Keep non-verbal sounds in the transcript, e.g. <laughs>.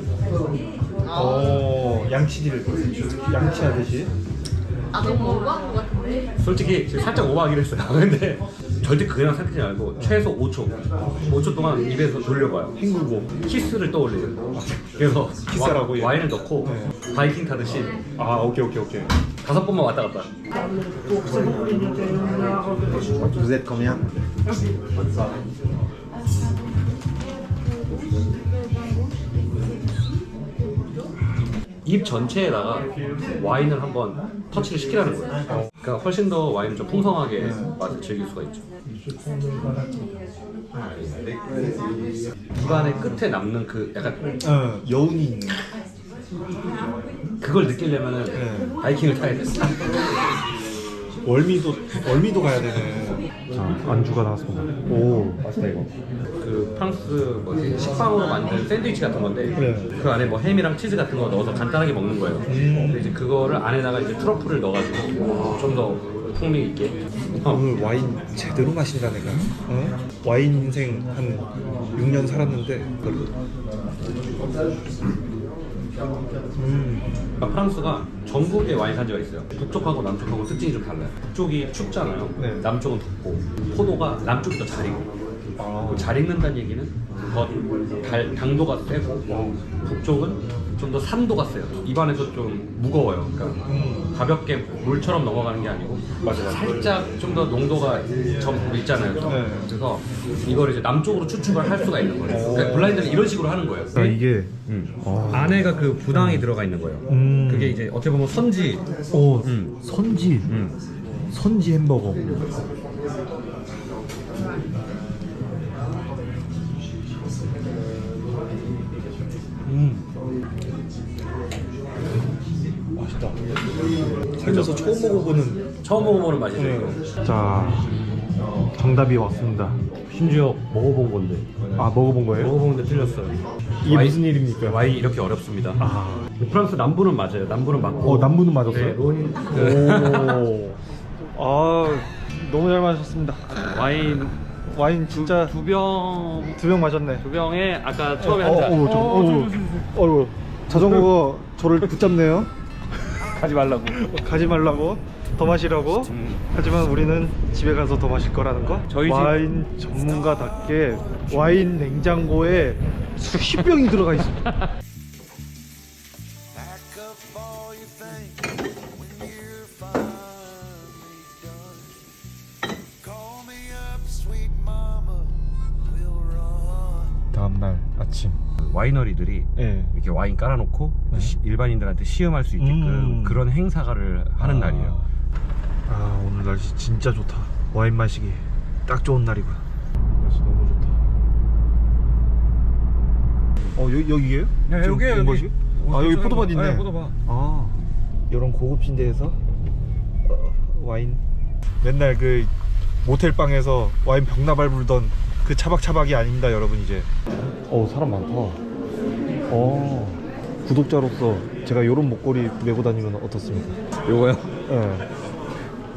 어 양치질 양치하듯이. 아 너무 오버한 것 같은데. 솔직히 지금 살짝 오버하긴 했어요. <laughs> 근데 절대 그냥 삼키지 말고 최소 5초. 5초 동안 입에서 돌려봐요. 헹구고. 키스를 떠올려요. 그래서 키스라고, 예. 와, 인을 넣고 네. 바이킹 타듯이 아 오케이 오케이 오케이. 다섯 번만 왔다 갔다. Vous êtes combien 입 전체에다가 와인을 한번 터치를 시키라는 거예요. 그러니까 훨씬 더 와인을 좀 풍성하게 맛을 즐길 수가 있죠. 입안의 끝에 남는 그 약간 어 여운이 있는. 그걸 느끼려면은 네. 바이킹을 타야 돼. 월미도 월미도 가야 되네. 자 안주가 나왔습니다. 오 맛있다 이거. 그 프랑스 뭐지 식빵으로 만든 샌드위치 같은 건데 네. 그 안에 뭐 햄이랑 치즈 같은 거 넣어서 간단하게 먹는 거예요. 근데 이제 그거를 안에다가 이제 트러플을 넣어가지고 좀 더 풍미 있게. 오늘 와인 제대로 마신다 내가. 어? 와인 인생 한 6년 살았는데. 음. 그러니까 프랑스가 전국에 와인 산지가 있어요. 북쪽하고 남쪽하고 특징이 좀 달라요. 북쪽이 춥잖아요. 네. 남쪽은 덥고 포도가 남쪽이 더 잘 익고 아. 잘 익는다는 얘기는 더 달, 당도가 세고 북쪽은 좀 더 산도가 세요. 입안에서 좀 무거워요. 그러니까 음. 가볍게 물처럼 넘어가는 게 아니고 맞아, 맞아. 살짝 좀 더 농도가 좀 있잖아요. 좀. 네. 그래서 이걸 이제 남쪽으로 추측을 할 수가 있는 거예요. 그러니까 블라인드는 이런 식으로 하는 거예요. 아 이게. 아. 안에가 그 부당이 들어가 있는 거예요. 음. 그게 이제 어떻게 보면 선지 오 음. 선지. 선지 햄버거. 살면서 처음 먹어보는. 처음 먹어보는 맛이죠. 네. 이거. 자, 정답이 왔습니다. 심지어 먹어본 건데 아 먹어본 거예요? 먹어보는데 틀렸어요. 이게 와인- 무슨 일입니까? 와인이 이렇게 어렵습니다. 아, 프랑스 남부는 맞아요. 남부는 맞고. 어 남부는 네, 맞았어요? 로닌 그 오. <laughs> 아 너무 잘 마셨습니다. 와인 와인 진짜 두병 두 병 마셨네. 두 병에 아까 처음에 어, 한 잔. 어, 저, 어, 어이구 자전거가 저를 붙잡네요. 가지 말라고. 가지 말라고 더 마시라고. 음. 하지만 우리는 집에 가서 더 마실 거라는 거. 저희 집- 와인 전문가답게 와인 냉장고에 수십 병이 들어가 있어. <laughs> 와이너리들이 예. 이렇게 와인 깔아놓고 네. 시- 일반인들한테 시음할 수 있게끔 음. 그런 행사를 하는 아. 날이에요. 아 오늘 날씨 진짜 좋다. 와인 마시기 딱 좋은 날이고요. 날씨 너무 좋다. 어 여기 여기에요? 네, 여기에요, 본 여기. 아 여기 포도밭 있네. 네, 포도밭. 아 이런 고급진 데에서 어, 와인 맨날 그 모텔 방에서 와인 병나발 불던 그 차박차박이 아닙니다 여러분 이제. 어 사람 많다. 어 구독자로서 제가 이런 목걸이 메고 다니면 어떻습니까? 요거요? 예.